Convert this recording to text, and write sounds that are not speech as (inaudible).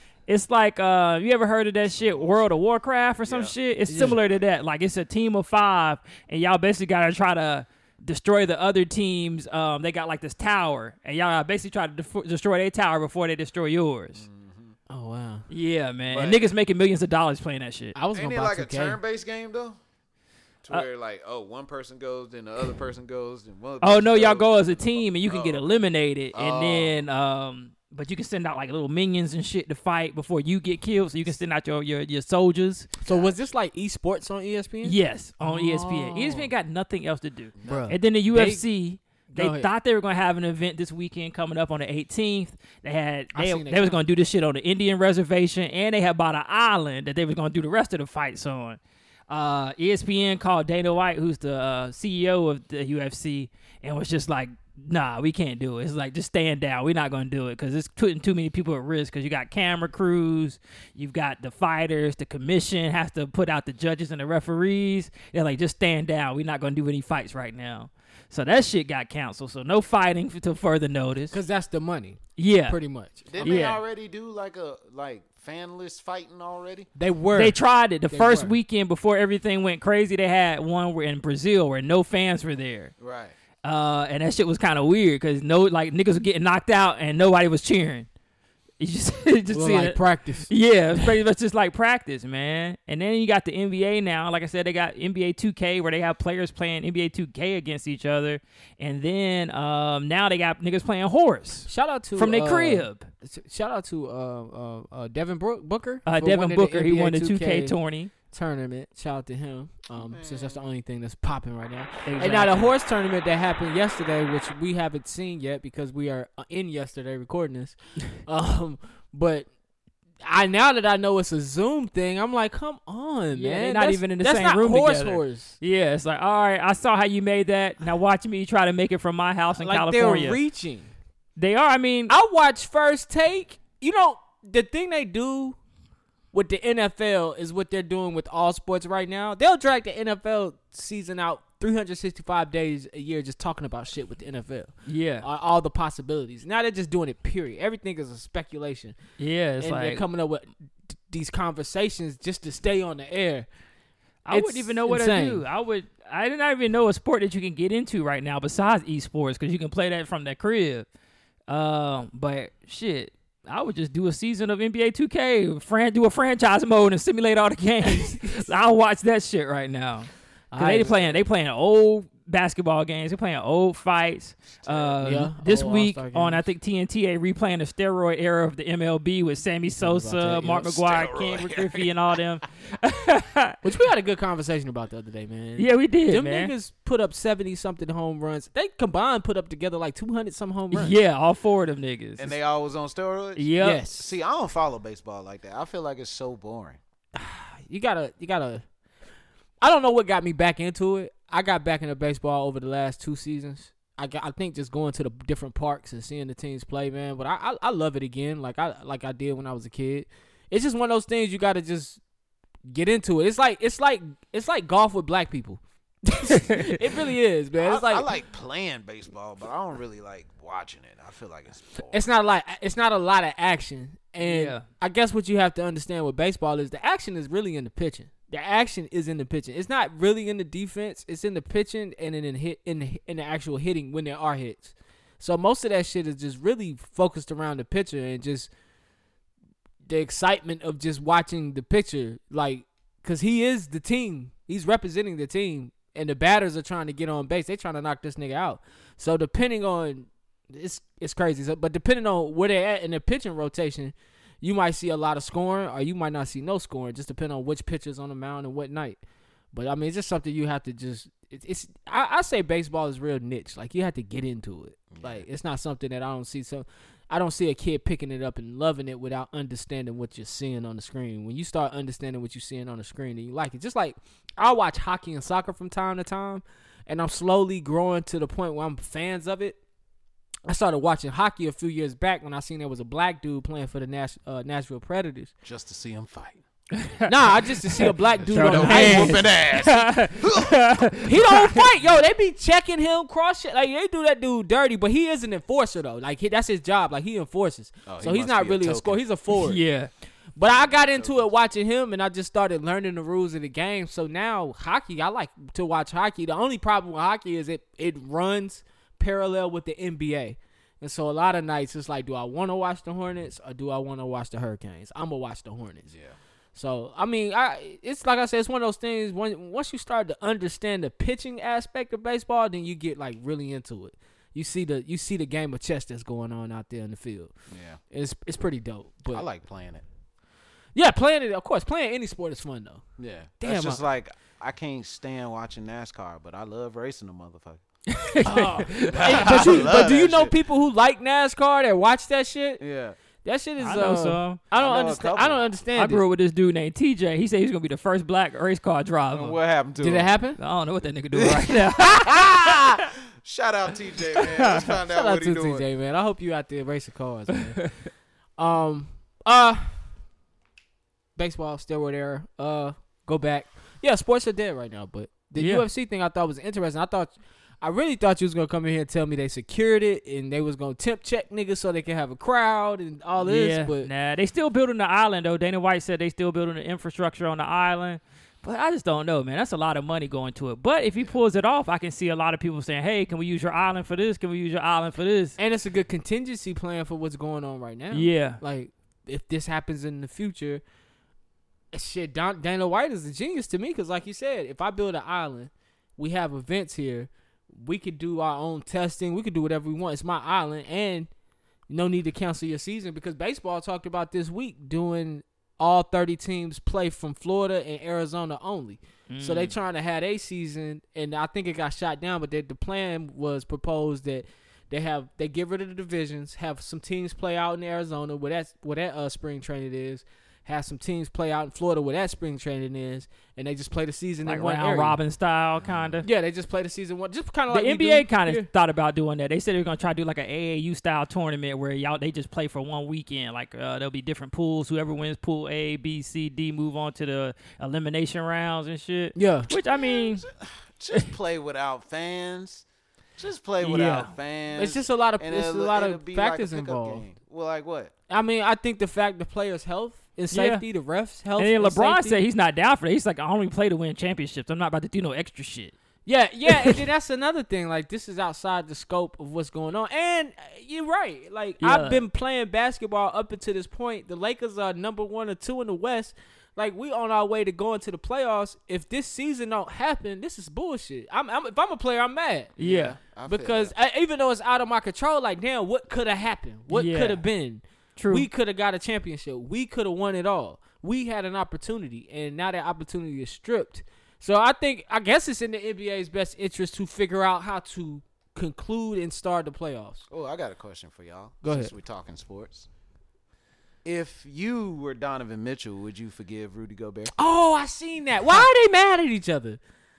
It's like uh, you ever heard of that shit, World of Warcraft or some shit? It's similar to that. Like it's a team of five, and y'all basically gotta try to destroy the other teams. Um, they got like this tower, and y'all gotta basically try to def- destroy their tower before they destroy yours. Oh wow. Yeah, man. and niggas making millions of dollars playing that shit. I was Ain't gonna it buy like a 2K. turn-based game though? Uh, To where like, oh, one person goes, then the other person goes, then one. Oh person no, y'all goes. go as a team and you can get Oh. eliminated, and Oh. then um, but you can send out like little minions and shit to fight before you get killed, so you can send out your your, your soldiers. So was this like esports on E ESPN? Yes, on E ESPN. Mm-hmm. Oh. ESPN got nothing else to do, Bruh. And then the UFC. They Go ahead. thought they were going to have an event this weekend coming up on the 18th. They had I they, seen that they was going to do this shit on the Indian reservation, and they had bought an island that they was going to do the rest of the fights on. Uh, ESPN called Dana White, who's the uh, CEO of the UFC, and was just like, "Nah, we can't do it. It's like just stand down. We're not going to do it because it's putting too many people at risk. Because you got camera crews, you've got the fighters, the commission has to put out the judges and the referees. They're like, just stand down. We're not going to do any fights right now." So that shit got canceled. So no fighting f- till further notice. Cause that's the money, Yeah, pretty much. Didn't they Yeah. already do like a like fanless fighting already? They were. They tried it the They first were. weekend before everything went crazy. They had one where in Brazil where no fans were there, Right. uh, and that shit was kind of weird because no like niggas were getting knocked out and nobody was cheering. (laughs) You just, (laughs) you just Well, see like it. practice. Yeah, it's pretty much just like practice, man. And then you got the NBA now. Like I said, they got NBA 2K where they have players playing NBA 2K against each other, and then um, now they got niggas playing horse Shout out to from their uh, crib. s- Shout out to uh, uh, uh, Devin Brook, Booker. Uh, for Devin winning Booker, he NBA won the 2K tourney. tournament. Shout out to him, um, since that's the only thing that's popping right now. And now the Exactly. horse tournament that happened yesterday, which we haven't seen yet because we are uh, in yesterday (laughs) recording this. um, but I now that I know it's a Zoom thing, I'm like, come on, Yeah, man, they're not That's- even in the that's same not room horse together. horse. Yeah, it's like, all right, I saw how you made that. Now watch me try to make it from my house in Like California. they're reaching. they are. I mean, I watch First Take. You know the thing they do with the NFL is what they're doing with all sports right now. They'll drag the NFL season out 365 days a year, just talking about shit with the NFL. yeah, All- all the possibilities. Now they're just doing it. Period. Everything is a speculation, yeah. It's and they're like coming up with d- these conversations just to stay on the air. I it's wouldn't even know what insane. to do. I would. I did not even know a sport that you can get into right now besides esports because you can play that from the crib. Um, but shit, I would just do a season of NBA 2K, fran- do a franchise mode and simulate all the (laughs) games. (laughs) I'll watch that shit right now. 'Cause they Alright. playing they playing old basketball games. They're playing old fights. Uh, Yeah, this old week All-Star on I games. think TNT they replaying the steroid era of the MLB with Sammy Sosa, that, Mark yeah. McGuire, Ken Griffey, and all (laughs) them. Which we had a good conversation about the other day, man. Yeah, we did, Them man. niggas put up 70 something home runs. They combined put up together like 200 some home runs. Yeah, all four of them niggas. And they always on steroids. yep. Yes. See, I don't follow baseball like that. I feel like it's so boring. You gotta, you gotta. I don't know what got me back into it. I got back into baseball over the last two seasons. I got, I think just going to the different parks and seeing the teams play, man. But I, I, I love it again, like I, like I did when I was a kid. It's just one of those things you gotta just get into it. It's like, it's like, it's like golf with black people. (laughs) it really is, man. I, It's like, I like playing baseball, but I don't really like watching it. I feel like it's boring. (laughs) it's not a lot. It's not a lot of action, and Yeah. I guess what you have to understand with baseball is the action is really in the pitching. The action is in the pitching. It's not really in the defense. It's in the pitching and in in hit in the, in the actual hitting when there are hits. So most of that shit is just really focused around the pitcher and just the excitement of just watching the pitcher, like, cause he is the team. He's representing the team, and the batters are trying to get on base. They trying to knock this nigga out. So depending on it's it's crazy. So, but depending on where they're at in their pitching rotation, you might see a lot of scoring, or you might not see no scoring. Just depending on which pitcher's on the mound and what night. But I mean, it's just something you have to just. It's, it's I, I say baseball is real niche. Like you have to get into it. Like it's not something that I don't see. So I don't see a kid picking it up and loving it without understanding what you're seeing on the screen. When you start understanding what you're seeing on the screen, and you like it. Just like I watch hockey and soccer from time to time, and I'm slowly growing to the point where I'm fans of it. I started watching hockey a few years back when I seen there was a black dude playing for the Nash, uh, Nashville Predators. just to see him fight. (laughs) Nah, I just to see a black dude on the ice. hands. (laughs) Whooping ass. He don't fight, yo. They be checking him, cross shit. Like they do that dude dirty, but he is an enforcer though. Like he, that's his job. Like he enforces. Oh, he so he's must not be a really a, token. scorer. He's a forward. Yeah. But I got into it watching him, and I just started learning the rules of the game. So now hockey, I like to watch hockey. The only problem with hockey is it it runs parallel with the NBA, and so a lot of nights it's like, do I want to watch the Hornets or do I want to watch the Hurricanes? I'm gonna watch the Hornets. Yeah. So I mean, I it's like I said, it's one of those things. When once you start to understand the pitching aspect of baseball, then you get like really into it. You see the you see the game of chess that's going on out there in the field. Yeah. It's it's pretty dope. But I like playing it. yeah, playing it, of course, playing any sport is (laughs) fun though. Yeah. Damn, It's just I- like I can't stand watching NASCAR, but I love racing the motherfucker. but, you- but love do you that know shit. people who like NASCAR that watch that shit? Yeah. That shit is. I know uh, some. I don't I know a understand. I couple. don't understand. I it. grew up with this dude named TJ. He said he was gonna be the first black race car driver. What happened to Did him? it happen? I don't know what that nigga doing right now. Shout out TJ, man. (laughs) Let's find out Shout out what he to doing. TJ, man. I hope you out there racing cars, (laughs) man. um, uh, baseball steroid era. Uh, go back. Yeah, sports are dead right now, but the Yeah. UFC thing I thought was interesting. I thought, I really thought you was gonna come in here and tell me they secured it and they was gonna temp check niggas so they can have a crowd and all this, yeah, but nah, they still building the island though. Dana White said they still building the infrastructure on the island, but I just don't know, man. That's a lot of money going to it. But if he pulls it off, I can see a lot of people saying, "Hey, can we use your island for this? Can we use your island for this?" and it's a good contingency plan for what's going on right now. Yeah, Like, if this happens in the future, shit, Don, Dana White is a genius to me because, like you said, if I build an island, we have events here, we could do our own testing, we could do whatever we want. It's my island, and no need to cancel your season because baseball talked about this week doing all 30 teams play from Florida and Arizona only. So Mm. they trying to have a season, and I think it got shot down. But they, the plan was proposed that they have they get rid of the divisions, have some teams play out in Arizona where that's where that uh, spring training is, have some teams play out in Florida where that spring training is, and they just play the season like in one round area. robin style, kind of. Yeah, they just play the season one, just kind of The like we NBA do. kind of Yeah. thought about doing that. They said they're gonna try to do like an AAU style tournament where y'all they just play for one weekend. Like uh, there'll be different pools. Whoever wins pool A, B, C, D move on to the elimination rounds and shit. Yeah. which I mean, Just play without fans. Just play Yeah. without fans. It's just a lot of- And it's a it'll- lot of it'll be like a factors pickup involved. game. Well, like what? I mean, I think the fact the players' health and Yeah. safety, the refs' health, and then LeBron safety. said he's not down for that. He's like, I only play to win championships. I'm not about to do no extra shit. (laughs) Yeah, yeah, and then that's another thing. Like this is outside the scope of what's going on, and uh, you're right. Like Yeah. I've been playing basketball up until this point. The Lakers are number one or two in the West. Like we on our way to going to the playoffs. If this season don't happen, this is bullshit. I'm, I'm if I'm a player, I'm mad Yeah. I feel because that. I, even though it's out of my control, like damn, what could have happened? What Yeah. could have been? True. We could have got a championship. We could have won it all. We had an opportunity, and now that opportunity is stripped. So I think, I guess it's in the NBA's best interest to figure out how to conclude and start the playoffs. Oh, I got a question for y'all. Go since ahead. we talking sports. If you were Donovan Mitchell, would you forgive Rudy Gobert? Oh, I seen that. Why are they mad at each other?